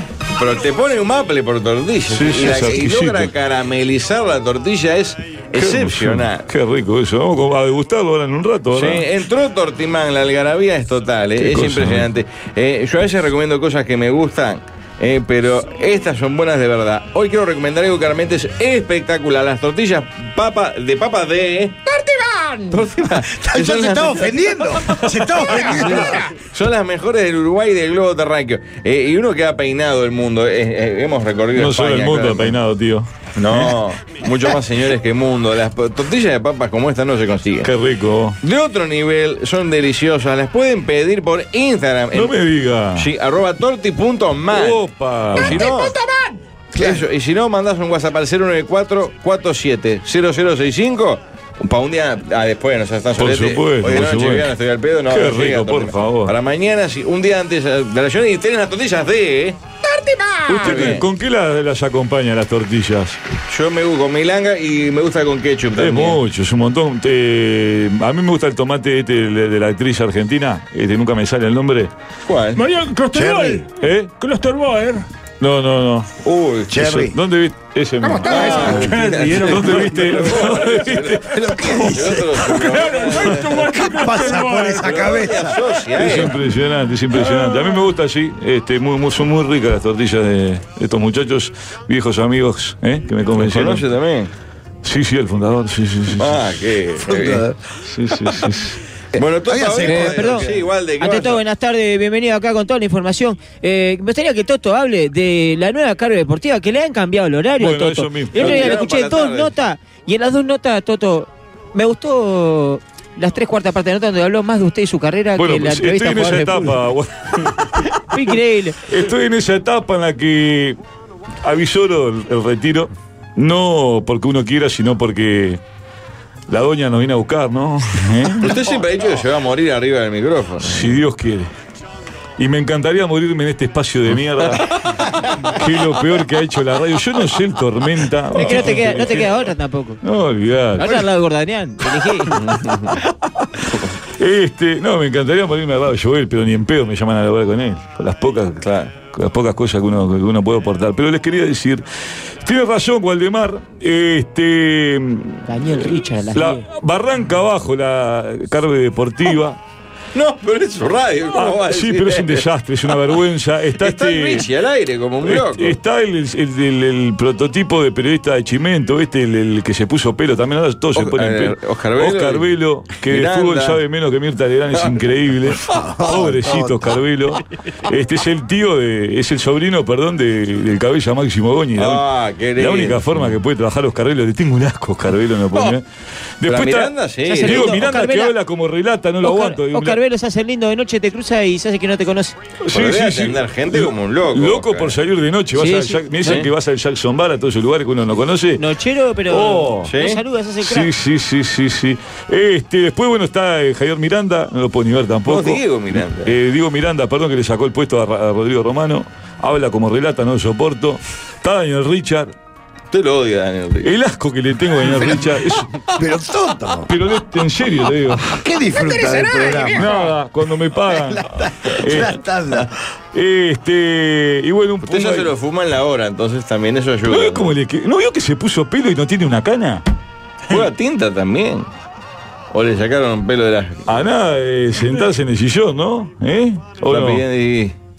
Pero te pone un maple por tortilla. Sí, sí, y, la- es y exquisito. logra caramelizar la tortilla es excepcional. Qué rico eso. Vamos como a degustarlo ahora en un rato, Sí, ¿verdad? entró Tortimán, la algarabía es total, eh, Qué es cosa, impresionante. Eh, yo a veces recomiendo cosas que me gustan, eh, pero estas son buenas de verdad. Hoy quiero recomendar algo que realmente es espectacular, las tortillas papa, de papa de... eh, ¡Tortimán! Tortimán. Ya se está ofendiendo. Se está ofendiendo. Son las mejores del Uruguay y del globo terráqueo. Eh, y uno que ha peinado el mundo. eh, eh, hemos recorrido No solo España, el mundo claramente. ha peinado, tío. No, mucho más señores que el mundo. Las po- tortillas de papas como esta no se consiguen. Qué rico. De otro nivel, son deliciosas. Las pueden pedir por Instagram. No me diga. Sí, arroba torti.man. Opa. Y si no, eso, y si no, mandás un WhatsApp al 094-47-0065. Para un día ah, después, no sea, está Por solete. supuesto, por Hoy de noche supuesto. vegana, estoy al pedo. No, Qué no rico, llega, por tortilla. favor. Para mañana, sí, un día antes eh, de la llorona y tienen las tortillas de... ¿eh? ¿Usted Bien. qué- con qué la- las acompaña las tortillas? Yo me gusta con milanga y me gusta con ketchup Es también. mucho, es un montón. Te- a mí me gusta el tomate este de, de la actriz argentina. Este, nunca me sale el nombre. ¿Cuál? María Crosterboy. ¿Eh? Crosterboy. No, no, no. Uy, Cherry. ¿Dónde viste ese? ¿Cómo mismo. estaba esa? Cherry, era- ¿Dónde viste? ¿Qué pasa por esa cabeza? Es impresionante, es impresionante. A mí me gusta así, este, muy, muy- son muy ricas las tortillas de estos muchachos, viejos amigos, ¿eh? que me convencieron. conoce también? Sí, sí, el fundador, sí, sí, sí. Ah, qué. qué bien. Sí, sí, sí, sí. Bueno, tú Había sabés, secuencia. Rodrigo, Eh, Perdón. sí, igual de- ¿qué Ante pasa? todo, buenas tardes, bienvenido acá con toda la información. Eh, me gustaría que Toto hable de la nueva carga deportiva, que le han cambiado el horario Bueno, a Toto. eso mismo. El otro día Lo le tiraron escuché para en la dos tarde. notas, y en las dos notas, Toto, me gustó las tres cuartas partes de la nota donde habló más de usted y su carrera Bueno, que la pues, entrevista estoy en a esa jugadores de fútbol. etapa. Fue increíble. Estoy en esa etapa en la que avisoro el, el retiro, no porque uno quiera, sino porque la doña nos viene a buscar, ¿no? ¿Eh? Usted siempre ha dicho que se va a morir arriba del micrófono. Si Dios quiere. Y me encantaría morirme en este espacio de mierda, que es lo peor que ha hecho la radio. Yo no sé el tormenta. Es que no te queda, no te queda otra tampoco. No, olvidar. Ahora al lado de Gordanián, elegí. Este, no, me encantaría morirme al lado de Joel, pero ni en pedo me llaman a hablar con él. Con las pocas, con las pocas cosas que uno, que uno puede aportar. Pero les quería decir, tiene razón, Waldemar. Este, Daniel Richard, a las la 10. Barranca abajo, la carve deportiva. No, pero es su radio, ¿cómo Ah, va a sí, decir? pero es un desastre, es una vergüenza. Está, Está el este- Richie al aire como un Est- loco. Está el, el- el- el- el prototipo de periodista de Chimento, este, el, el que se puso pelo, también ahora todos se Oc- ponen eh, pelo. Oscar Velo y- Velo, que de Miranda. fútbol sabe menos que Mirta Legrand, es increíble. Pobrecito Oscar Velo. Este es el tío de, es el sobrino, perdón, de- del cabeza Máximo Goñi. La, Ah, qué la lindo. Oh. única forma que puede trabajar Oscar Velo, le tengo un asco a Oscar Velo, no puedo mirar. Pero a está- Miranda, sí. Ya se Digo, le- Miranda Oscar que Vela- habla como relata, no lo Oscar, aguanto. digo, Oscar Velo se hace lindo de noche, te cruza y se hace que no te conoce. Sí, Pero debe sí, sí. atender gente como un loco, Loco Oscar. por salir de noche. Vas Sí, al sí. Jack- me dicen Sí. que vas al Jackson Bar, a todos esos lugares que uno no conoce. Nochero, pero Oh, no ¿sí? saludas, hace crack. Sí, sí, sí, sí, sí. Este, después, bueno, está eh, Javier Miranda, no lo puedo ni ver tampoco. No, Diego Miranda. Eh, Diego Miranda, perdón que le sacó el puesto a, Ra- a Rodrigo Romano. Habla como relata, no lo soporto. Está Daniel Richard. Usted lo odia, Daniel Richard. El asco que le tengo a Daniel Richard. es- Pero tonto. pero de- en serio te digo. ¿Qué disfruta del programa? Nada, cuando me pagan. Eh, La tanda. este, y ¿Eh? bueno, un Usted ya un- se lo fuma en la hora, entonces también eso ¿No ayuda. vio, cómo le que- ¿No vio que se puso pelo y no tiene una cana? Juega tinta también. O le sacaron un pelo de la. A nada de sentarse Ah, en el sillón, ¿no? ¿Eh? ¿O Está no? pidiendo y-